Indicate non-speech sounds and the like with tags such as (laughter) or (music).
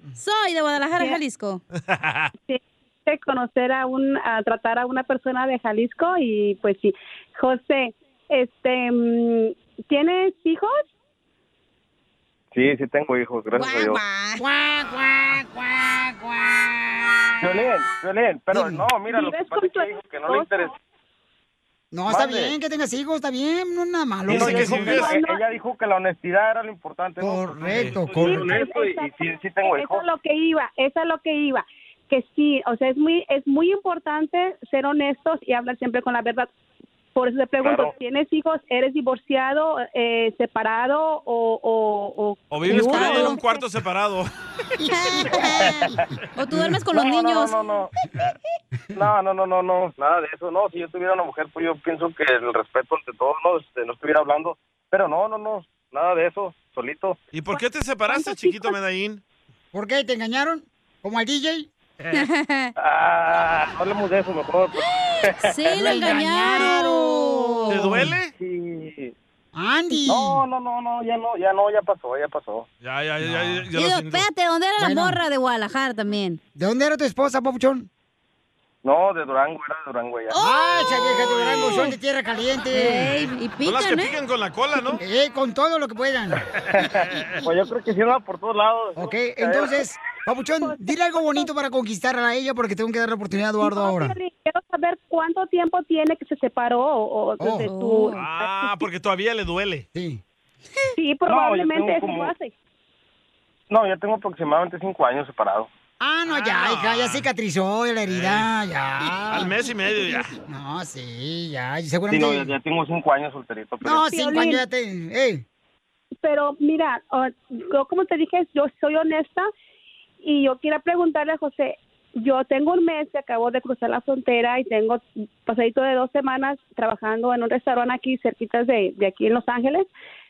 Soy de Guadalajara, Jalisco. Sí, que conocer a un, a tratar a una persona de Jalisco y pues sí. José, este, mm, ¿tienes hijos? Sí, sí tengo hijos, gracias a Dios. Violín, Violín, pero no, mira, lo que ¿Vives pasa es que dijo que no le interesa. No, está Mande. bien que tengas hijos, está bien, no es nada malo. Dice Pero que dijo si que- vives- e- Ella dijo que la honestidad era lo importante. Correcto, correcto. Y, y sí, sí tengo Eso hijos. es lo que iba, eso es lo que iba. Que sí, o sea, es muy, es muy importante ser honestos y hablar siempre con la verdad. Por eso te pregunto, Claro. ¿tienes hijos? ¿Eres divorciado, eh, separado o... O, o, O vives con divorciado? ella en un cuarto separado. o tú duermes con los No, no, niños. no, no, No, no, no, no, no, nada de eso. No, si yo tuviera una mujer, pues yo pienso que el respeto ante todo, no, Este, no estuviera hablando. Pero no, no, no, nada de eso, solito. ¿Y por qué te separaste, chiquito Medallín? ¿Por qué? ¿Te engañaron? ¿Como al DJ? (laughs) Ah, no hablemos de eso mejor. pues. (laughs) Sí, (laughs) lo engañaron. ¿Te duele? Sí. Andy. No, no, no, no, ya no, ya no, ya pasó, ya pasó. Ya, ya, ya, ya, ya Y lo digo, siento. espérate, ¿dónde era Bueno. la morra de Guadalajara también? ¿De dónde era tu esposa, Papuchón? No, de Durango, era de Durango ya. ¡Ay, Ah, esa vieja de Durango! Son de tierra caliente. Ey, y Son las que pican, ¿eh? pican con la cola, ¿no? (laughs) Eh, con todo lo que puedan. (laughs) pues yo creo que sí, va por todos lados. Ok, entonces, Papuchón, dile algo bonito para conquistarla a ella porque tengo que dar la oportunidad a Eduardo ahora. Piolín, Quiero saber cuánto tiempo tiene que se separó o, o Oh. desde tu... Oh. Ah, porque todavía le duele. Sí. Sí, No, yo probablemente tengo eso como- hace. No, ya tengo aproximadamente cinco años separado. Ah, no, ya, hija, ya cicatrizó la herida, ya. Al mes y medio ya. No, Ah, sí, ya, y Sí, seguramente... no, ya, ya tengo cinco años solterito. pero- No, cinco Piolín. años ya te... ey. Pero mira, ah, yo como te dije, yo soy honesta y yo quiero preguntarle a José, yo tengo un mes que acabo de cruzar la frontera y tengo pasadito de dos semanas trabajando en un restaurante aquí cerquitas de, de aquí en Los Ángeles.